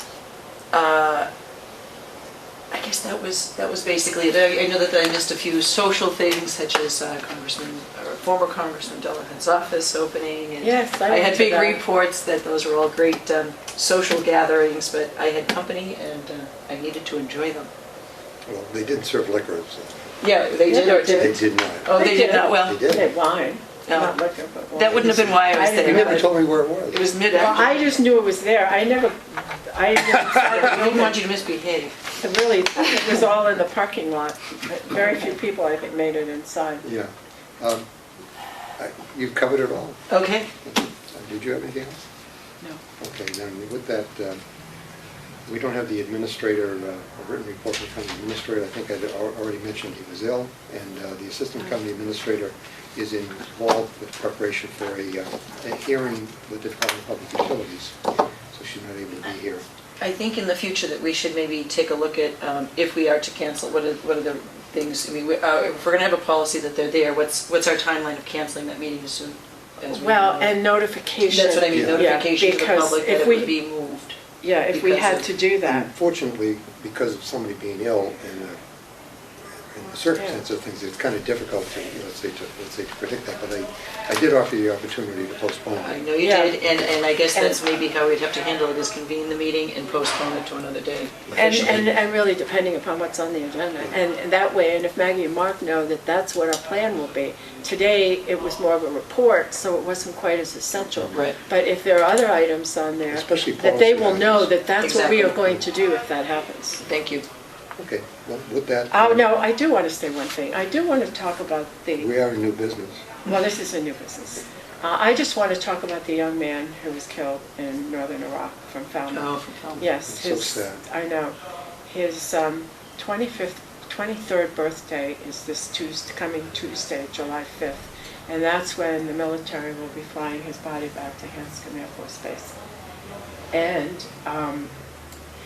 uh, I guess that was, that was basically it. I I know that I missed a few social things such as uh, Congressman, or former Congressman Delahunt's office opening and. Yes, I I went had to big that. reports that those were all great, um, social gatherings, but I had company and, uh, I needed to enjoy them. Well, they did serve liquor, so Yeah, they did did or or it didn't? they didn't? did not. Oh, they did not, well. They did. They wine, No. not liquor, but wine. That wouldn't have been why I was I didn't You there. never but told me where it was. It was mid Well, I I just knew it was there, I never, I never saw it. don't want you to misbehave. It Really, it was all in the parking lot. Very few people, I think, made it inside. Yeah. Um, I- You've covered it all. Okay. Uh, Did you have anything else? No. Okay, then with that, um, we don't have the administrator, uh, a written report from the administrator. I think I already mentioned he was ill, and uh, the assistant company administrator is involved with preparation for a uh, a hearing with the Department of Public Utilities, so she's not able to be here. I think in the future that we should maybe take a look at, um, if we are to cancel, what are, what are the things, I mean, we- uh, if we're going to have a policy that they're there, what's, what's our timeline of canceling that meeting as soon as we... Well, know? and notification. That's what I mean, Yeah. notification to the because public that if it we- would be moved. Yeah, if we because had of- to do that. Mm-hmm. Unfortunately, because of somebody being ill and uh, and the circumstances of things, it's kind of difficult to, you know, let's say, to, let's say, to predict that, but I, I did offer you the opportunity to postpone I it. know you Yeah. did, and, and I guess And- that's maybe how we'd have to handle it, is convene the meeting and postpone it to another day. And, and, and really depending upon what's on the agenda. And and that way, and if Maggie and Mark know that that's what our plan will be. Today, it was more of a report, so it wasn't quite as essential. Right. But if there are other items on there, Especially that they will policy know items. that that's what we are Exactly. going to do if that happens. Thank you. Okay, well, with that. Oh, uh, no, I do want to say one thing. I do want to talk about the. We are in new business. Well, this is a new business. Uh, I just want to talk about the young man who was killed in northern Iraq from Oh, Falmouth. from Falmouth. Yes, Um, So his, sad. I know. His um, 25th, 23rd birthday is this Tuesday, coming Tuesday, July 5th. And that's when the military will be flying his body back to Hanscom Air Force Base. And um,